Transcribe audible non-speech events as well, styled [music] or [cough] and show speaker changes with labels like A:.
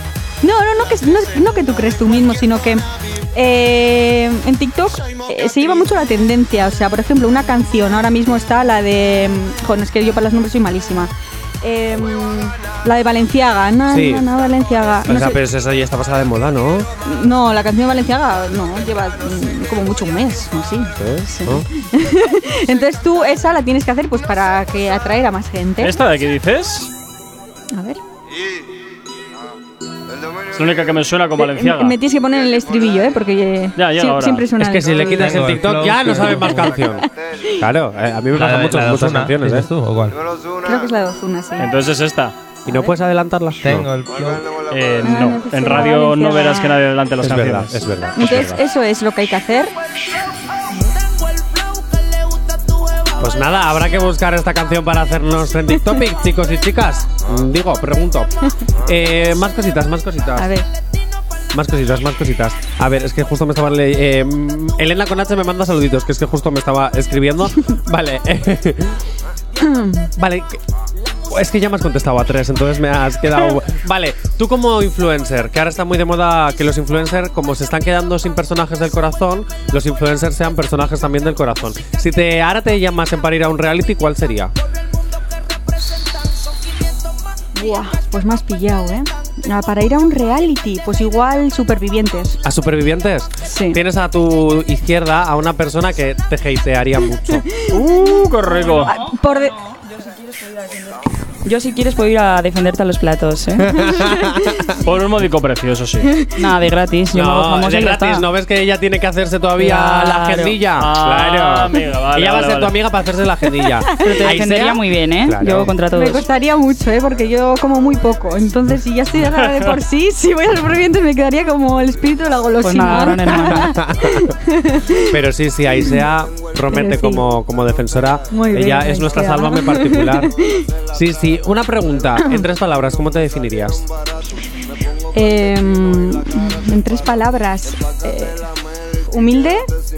A: No, no, no que, no, no que tú crees tú mismo, sino que eh, en TikTok eh, se lleva mucho la tendencia. O sea, por ejemplo, una canción, ahora mismo está la de. Joder, es que yo para los nombres soy malísima. Em, la de Valenciaga, na,
B: Sí.
A: na, na, Valenciaga.
B: o
A: Ah, No,
B: sea,
A: sé-
B: pero eso ya está pasada de moda, ¿no?
A: no, la canción de Valenciaga no, lleva mm, como mucho un mes, no sé.
B: ¿Eh?
A: Sí.
B: ¿No?
A: [laughs] Entonces tú esa la tienes que hacer pues para que atraer a más gente.
C: ¿Esta de qué dices?
A: A ver.
C: Es la única que me suena con Valenciaga.
A: Eh, Me, me tienes que poner el estribillo, ¿eh? Porque eh,
C: Ya, llega
A: sie-
C: ahora.
A: siempre suena
B: Es que
A: el-
B: si le quitas el
D: Tengo el
B: TikTok
D: flow,
B: ya no
D: pero-
B: sabes
A: [laughs]
B: más canción. Claro, eh, a mí
D: La
B: me pasan
D: de- la
B: muchas,
D: de
B: muchas
D: Ozuna,
B: canciones,
D: ¿dices
B: ¿eh?
D: tú o cuál?
A: Creo que es la de Ozuna, sí.
C: Entonces es esta.
B: ¿Y no puedes adelantarla?
D: Tengo el flow.
C: Eh,
A: Ah,
C: no,
A: pues
C: en
A: sí,
C: radio no
A: Valenciaga.
C: verás que nadie adelante las
B: Es verdad,
C: canciones.
B: es verdad. es
A: Entonces,
B: verdad.
A: eso es lo que hay que hacer.
B: Pues nada, habrá que buscar esta canción para hacernos
A: [laughs]
B: trending topic, chicos y chicas. Mm, Digo, pregunto. Eh, más cositas, más cositas.
A: A ver,
B: Más cositas, más cositas. A ver, es que justo me estaba... le- eh, mm, Elena con H me manda saluditos, que es que justo me estaba
A: [laughs]
B: escribiendo. vale. [laughs] vale. que- Es que ya me has contestado a tres, entonces me has quedado... Vale, tú como influencer, que ahora está muy de moda que los influencers, como se están quedando sin personajes del corazón, los influencers sean personajes también del corazón. Si te ahora te llamasen para ir a un reality, ¿cuál sería?
A: buah, pues más pillado, ¿eh? Ah, Para ir a un reality, pues igual supervivientes.
B: ¿A supervivientes?
A: Sí.
B: Tienes a tu izquierda a una persona que te
E: [laughs]
B: hatearía mucho.
C: Uh, qué rico.
A: Ah, Por de-
E: Yo si quieres puedo ir a defenderte a los platos,
C: [laughs]
E: ¿eh?
C: Por un módico precio, eso sí.
E: Nada, de gratis. Yo me hago
B: No,
E: famosa
B: Ah, de
E: y ya
B: gratis,
E: está.
B: ¿no ves que ella tiene que hacerse todavía
E: Claro.
B: la agendilla?
C: Ah, amiga, vale,
B: ella va a
C: vale,
B: ser tu
C: vale.
B: amiga para hacerse la agendilla.
E: [laughs] Pero te
B: Ahí sea.
E: defendería muy bien, ¿eh?
B: Claro.
E: Yo contra todos.
A: me costaría mucho, ¿eh? Porque yo como muy poco. Entonces, si ya estoy rara de por sí, [laughs] si voy a supervivientes me quedaría como el espíritu de la
E: Pues nada,
A: golosina.
E: gran hermano.
A: [laughs]
B: Pero sí, sí, ahí sea, promete
A: Pero sí.
B: como, como defensora.
A: Muy bien,
B: ella es
A: ahí
B: nuestra
A: sea. [laughs]
B: salva en particular. Sí, sí, Y una pregunta, en tres palabras, ¿cómo te definirías?
A: Eh, en tres palabras. eh, humilde,